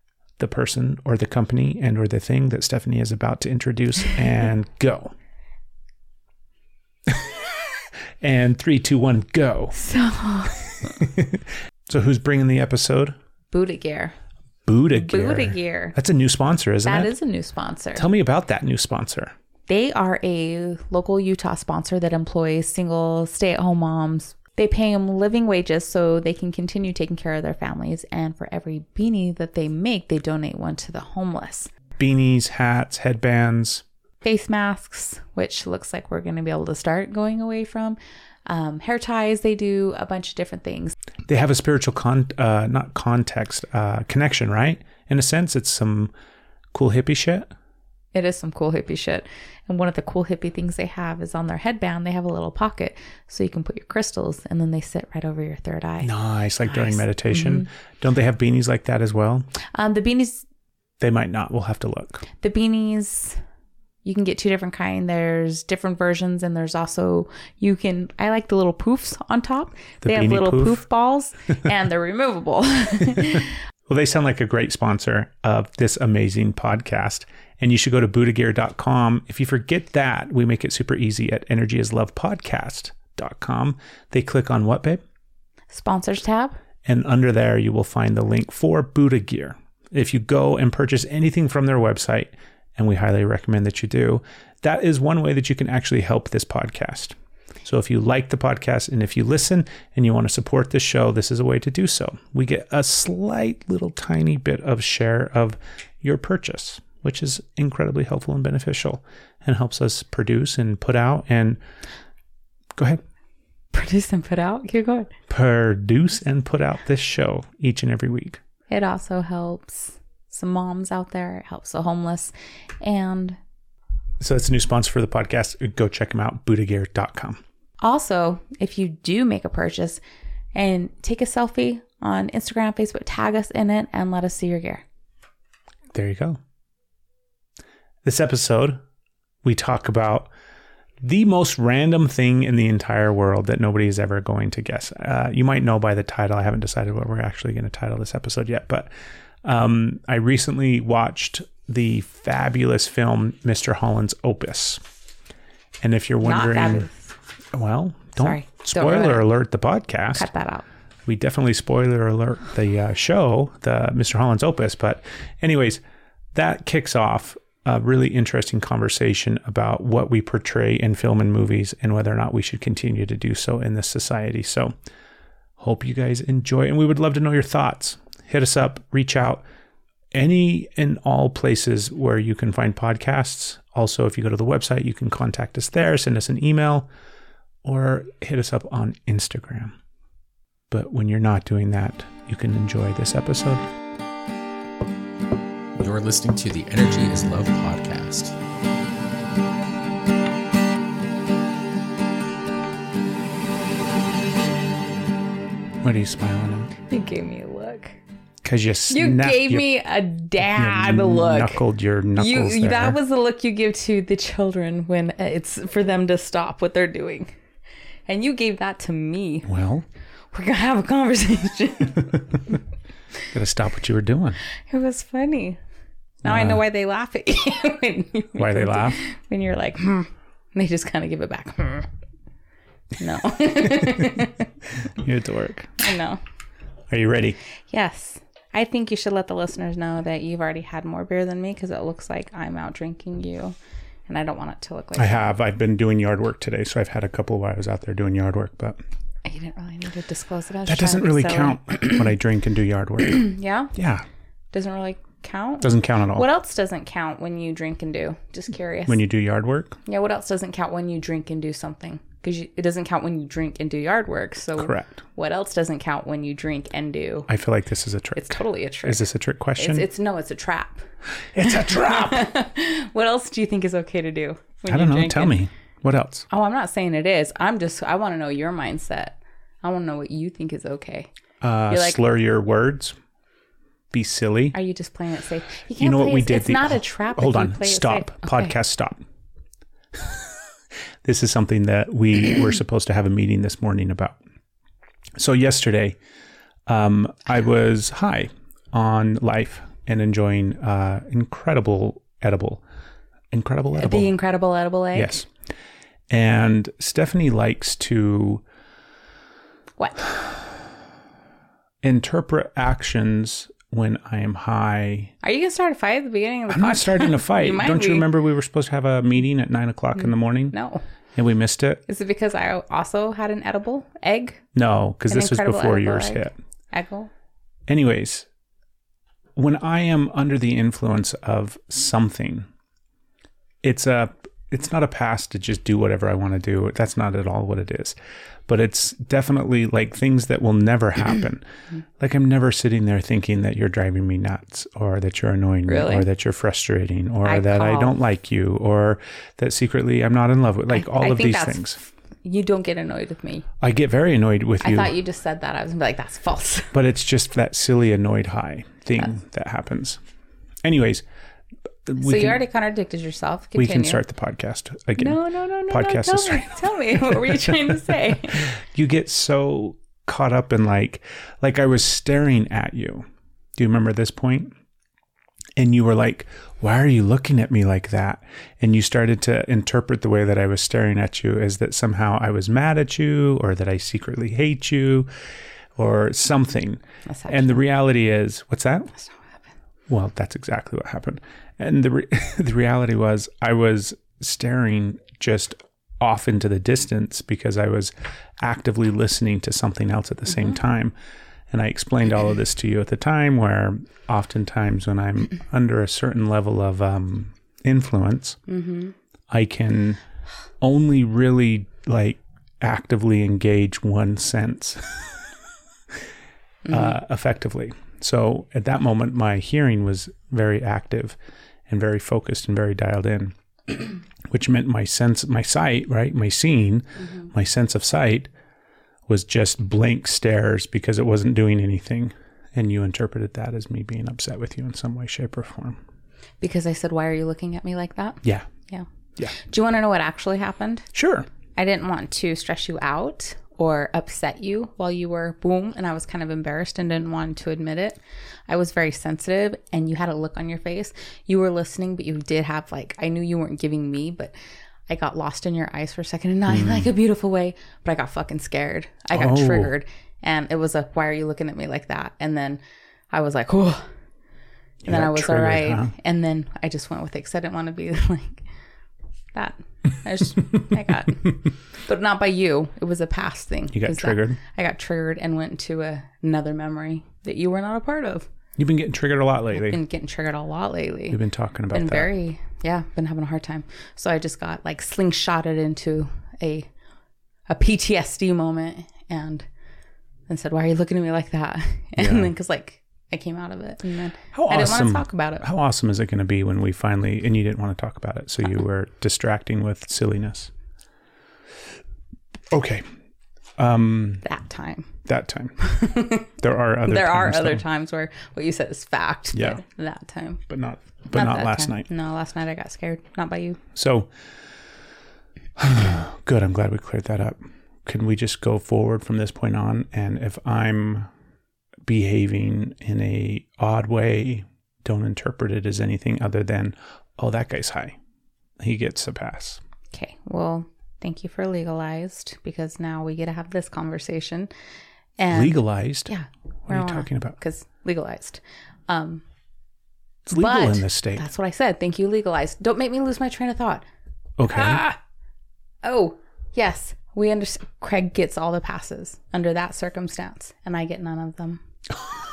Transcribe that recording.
the person or the company and or the thing that Stephanie is about to introduce and go. and three, two, one, go. So So who's bringing the episode? Buddha gear. Buddha Gear. Buddha gear. That's a new sponsor, isn't That it? is a new sponsor. Tell me about that new sponsor. They are a local Utah sponsor that employs single stay at home moms. They pay them living wages so they can continue taking care of their families. And for every beanie that they make, they donate one to the homeless. Beanies, hats, headbands. Face masks, which looks like we're going to be able to start going away from. Um, hair ties, they do a bunch of different things. They have a spiritual con uh not context, uh connection, right? In a sense, it's some cool hippie shit. It is some cool hippie shit. And one of the cool hippie things they have is on their headband, they have a little pocket so you can put your crystals and then they sit right over your third eye. Nice, like during meditation. Don't they have beanies like that as well? Um, the beanies, They might not. We'll have to look. the beanies, you can get two different kind. There's different versions, and there's also you can. I like the little poofs on top. The they have beanie little poof? poof, balls, and they're removable. Well, they sound like a great sponsor of this amazing podcast. And you should go to buddhagear.com. If you forget that, we make it super easy at energyislovepodcast.com. They click on what, babe? Sponsors tab. And under there, you will find the link for Buddha Gear. If you go and purchase anything from their website, and we highly recommend that you do, that is one way that you can actually help this podcast. So if you like the podcast and if you listen and you want to support this show, this is a way to do so. We get a slight little tiny bit of share of your purchase, which is incredibly helpful and beneficial and helps us produce and put out and go ahead Produce and put out. Keep going. produce and put out this show each and every week. It also helps some moms out there. It helps the homeless, and So that's a new sponsor for the podcast. Go check them out, buddhagear.com. Also, if you do make a purchase and take a selfie on Instagram, Facebook, tag us in it and let us see your gear. There you go. This episode, we talk about the most random thing in the entire world that nobody is ever going to guess. Uh, you might know by the title. I haven't decided what we're actually going to title this episode yet, but um, I recently watched the fabulous film Mr. Holland's Opus. And if you're Not wondering, fabulous. well, don't Sorry. Don't spoiler ruin it. alert the podcast Cut that out. we definitely spoiler alert the uh, show, the Mr. Holland's Opus. But, anyways, that kicks off a really interesting conversation about what we portray in film and movies and whether or not we should continue to do so in this society. So, hope you guys enjoy, and we would love to know your thoughts. Hit us up, reach out. Any and all places where you can find podcasts. Also, if you go to the website, you can contact us there, send us an email, or hit us up on Instagram. But when you're not doing that, you can enjoy this episode. You're listening to the Energy is Love podcast. What are you smiling at? You gave me a look. Because you You snapped gave your- me a you dad look. Knuckled your knuckles. You there. that was the look you give to the children when it's for them to stop what they're doing. And you gave that to me. well. We're gonna have a conversation. Gotta stop what you were doing. it was funny. Now I know Uh-huh. why they laugh at you when you Why they laugh? when you're like, hmm, and they just kind of give it back. Hmm. No, You're a dork. I know. Are you ready? Yes, I think you should let the listeners know that you've already had more beer than me because it looks like I'm out drinking you, and I don't want it to look like I have. I've been doing yard work today, so I've had a couple while I was out there doing yard work, but you didn't really need to disclose it. I was that trying doesn't to really sell it. count when I drink and do yard work. Yeah, yeah, doesn't really count. doesn't count at all. What else doesn't count when you drink and do? Just curious. When you do yard work, yeah, what else doesn't count when you drink and do something? Because it doesn't count when you drink and do yard work. So correct. What else doesn't count when you drink and do? I feel like this is a trick. It's totally a trick. is this a trick question? It's, it's no, it's a trap. It's a trap. What else do you think is okay to do? When I don't you're know. Tell drinking? me. What else? Oh, I'm not saying it is. I'm just. I want to know your mindset. I want to know what you think is okay. Uh, You're like- slur your words. Be silly. Are you just playing it safe? You, can't you know what play we it- did? It's the- oh, not a trap. if Hold you on. play it safe. Stop. Okay. Podcast. Stop. this is something that we were supposed to have a meeting this morning about. So yesterday, um, I was high on life and enjoying uh, incredible edible, incredible edible. The Incredible Edible Egg. yes, and Stephanie likes to What? interpret actions when I am high. Are you gonna start a fight at the beginning of the I'm not podcast? starting a fight. You might Don't you be. Mm. remember we were supposed to have a meeting at nine o'clock in the morning No. and we missed it? Is it because I also had an edible egg? No, because An this was incredible before edible yours egg. hit. Eggle? Anyways, when I am under the influence of something, it's a it's not a pass to just do whatever I want to do. That's not at all what it is. But it's definitely like things that will never happen. like I'm never sitting there thinking that you're driving me nuts or that you're annoying Really? me or that you're frustrating or I that I call- don't like you or that secretly I'm not in love with like all I of think these that's- things. You don't get annoyed with me. I get very annoyed with I thought you just said that. I was gonna be like, that's false. but it's just that silly annoyed high thing that happens. Anyways, we so can, you already contradicted yourself. we Continue. can start the podcast again. No, no, no, no. Podcast no. is Tell me, tell me. What were you trying to say? You get so caught up in like like I was staring at you. Do you remember this point? And you were like, "Why are you looking at me like that?" And you started to interpret the way that I was staring at you as that somehow I was mad at you or that I secretly hate you or something. That's not And the reality is, what's that? That's not what happened. Well, that's exactly what happened. And the re- the reality was I was staring just off into the distance because I was actively listening to something else at the same time. And I explained all of this to you at the time where oftentimes when I'm under a certain level of um, influence, I can only really like actively engage one sense uh, effectively. So at that moment, my hearing was very active and very focused and very dialed in, which meant my sense, my sight, right, my seeing, Mm-hmm. my sense of sight was just blank stares because it wasn't doing anything. And you interpreted that as me being upset with you in some way, shape, or form. Because I said, why are you looking at me like that? Yeah. Yeah. Yeah. Do you want to know what actually happened? Sure. I didn't want to stress you out or upset you while you were boom, and I was kind of embarrassed and didn't want to admit it. I was very sensitive, and you had a look on your face. You were listening, but you did have like I knew you weren't giving me, but I got lost in your eyes for a second, and not in like a beautiful way, but I got fucking scared. I got Mm-hmm. Oh. triggered, and it was like, why are you looking at me like that? And then I was like, oh. And then got I was triggered, all right, huh? and then I just went with it because I didn't want to be like that. I just I got, but not by you. It was a past thing. You got 'Cause that- triggered. I got triggered and went to a, another memory that you were not a part of. You've been getting triggered a lot lately. Been getting triggered a lot lately. You've been talking about Been that. very yeah. Been having a hard time. So I just got like slingshotted into a a PTSD moment and and said, "Why are you looking at me like that?" And Yeah. then because like I came out of it and then How I didn't want awesome. to talk about it. How awesome is it going to be when we finally, and you didn't want to talk about it, so you were distracting with silliness? Okay. Um, That time. that time. there are other there are times, other though, times where what you said is fact. Yeah. but That time. But not, but not, that last time. night. No, last night I got scared. Not by you. So good. I'm glad we cleared that up. Can we just go forward from this point on? And if I'm behaving in a odd way, don't interpret it as anything other than, oh, that guy's high. He gets a pass. Okay. Well, thank you for legalized because now we get to have this conversation. And Legalized. Yeah. What are you talking about? Because legalized. Um, It's legal but in this state. That's what I said. Thank you, legalized. Don't make me lose my train of thought. Okay. Ah! Oh, yes. We understand. Craig gets all the passes under that circumstance, and I get none of them